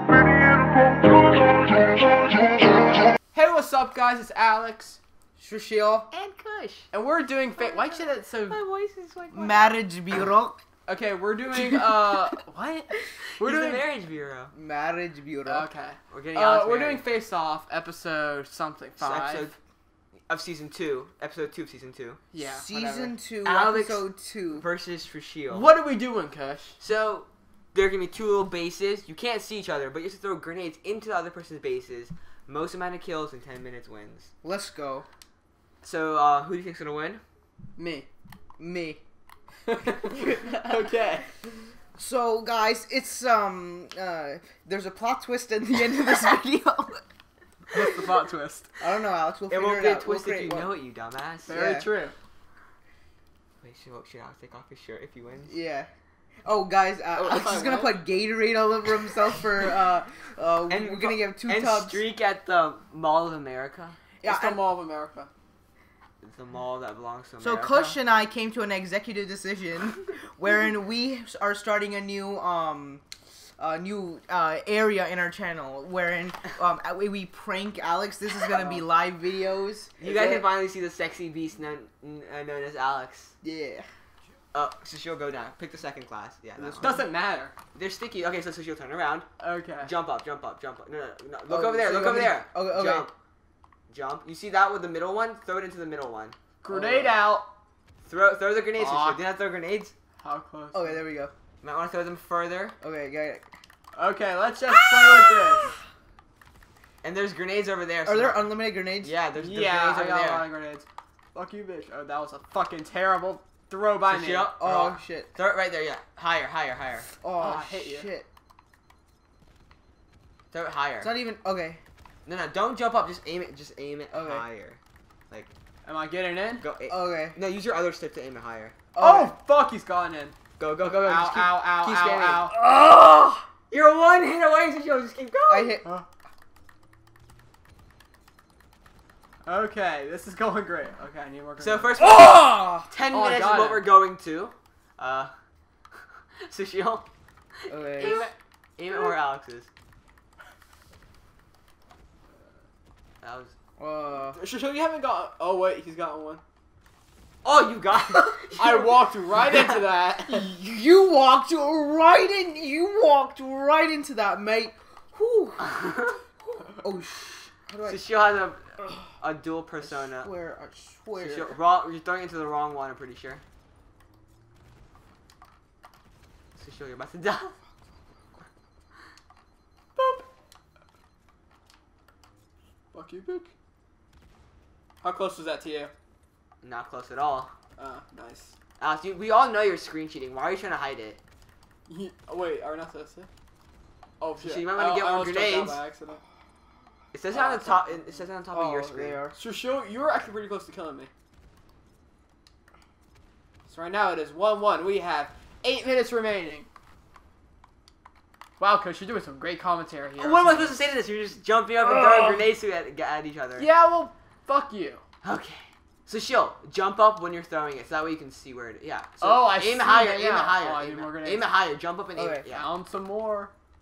what's up, guys? It's Alex, Srisheel. And Kush. and we're doing. Fa- Why'd you say that so? My voice is like Marriage Bureau. Okay, we're doing. Uh, what? We're He's doing. the marriage bureau. Marriage Bureau. Okay. We're getting Uh, we're married. doing Face Off episode something five. episode of season two. Episode two of season two. yeah. Season two, Alex- episode two. Versus Trishio. whatever. What are we doing, Kush? So there are gonna be two little bases. You can't see each other, but you have to throw grenades into the other person's bases. Most amount of kills in ten minutes wins. Let's go. So uh, who do you think's gonna win? Me. Me. okay. So guys, it's um uh there's a plot twist at the end of this video. What's the plot twist? I don't know, Alex. We'll It figure won't it get out. twisted we'll if you create know it, you dumbass. Very Yeah. true. Wait, should, should Alex take off his shirt if he wins? Yeah. Oh, guys, uh, Oh, Alex is gonna put Gatorade all over himself for uh uh. And we're gonna give two and tubs. streak at the Mall of America. Yeah, it's the and- Mall of America. The mall that belongs to So Kush and I came to an executive decision wherein we are starting a new um a new uh, area in our channel wherein um we, we prank Alex. This is gonna be live videos. You guys can finally see the sexy beast known, uh, known as Alex. Yeah. Oh, so she'll go down. Pick the second class. Yeah, that This. Doesn't matter. They're sticky. Okay, so, so she'll turn around. Okay. Jump up, jump up, jump up. No, no, no. Look Oh, over there, so look over there. okay, okay. Jump. Jump. You see that with the middle one? Throw it into the middle one. Grenade Oh. out. Throw throw the grenades. Aw. Did not throw grenades? How close? Okay, there we go. Might want to throw them further. Okay, got it. Okay, let's just play with this. Ah! And there's grenades over there. Are so- there unlimited grenades? Yeah, there's, there's Yeah, grenades I over got a lot of grenades. Fuck you, bitch. Oh, that was a fucking terrible throw by So me. she'll- Oh shit. Throw it right there. Yeah, higher, higher, higher. Oh, ah, I hit you. shit. Throw it higher. It's not even okay. No, no, don't jump up. Just aim it. Just aim it Okay. higher. Like Am I getting in? go. a- Okay. no, use your other stick to aim it higher. Oh, fuck, he's gone in. Go, go, go, go. Ow, just keep, ow, ow, keep ow, spamming. ow. Oh! You're one hit away, so you'll just keep going. I going. hit. Okay, this is going great. Okay, I need more. So first, Oh! ten Oh, I minutes is what it. we're going to. Uh, Srisheel, Okay. aim it, aim it where Alex is. That was. Uh, Shusho, you haven't got. Oh wait, he's got one. Oh, you got. I walked right into that. you walked right in. You walked right into that, mate. Whew. Oh sh. How do I? Srisheel has a a dual persona. Swear, I swear. Srisheel, wrong, you're throwing into the wrong one. I'm pretty sure. Srisheel, you're about to die. Boop. Fuck you, bitch. How close was that to you? Not close at all. Oh, nice. Alex, you, we all know you're screen cheating. Why are you trying to hide it? Oh, wait, are we not supposed to? Oh shit! So you might wanna get oh, I more almost jumped grenades. It says it Oh, on the oh, top. It says it on top Oh, of your oh, screen. they are. Shusho, you were actually pretty close to killing me. So right now it is one-one. We have eight minutes remaining. Wow, Coach, you're doing some great commentary here. What am I supposed to say to this? You're just jumping up and throwing grenades at, at each other. Yeah, well, fuck you. Okay. So Shill, jump up when you're throwing it, so that way you can see where it. Yeah. So Oh, I aim see it higher. that, Aim yeah. it higher. Oh, aim, need it, aim it higher. Jump up and aim Okay. it. Yeah. Found some more.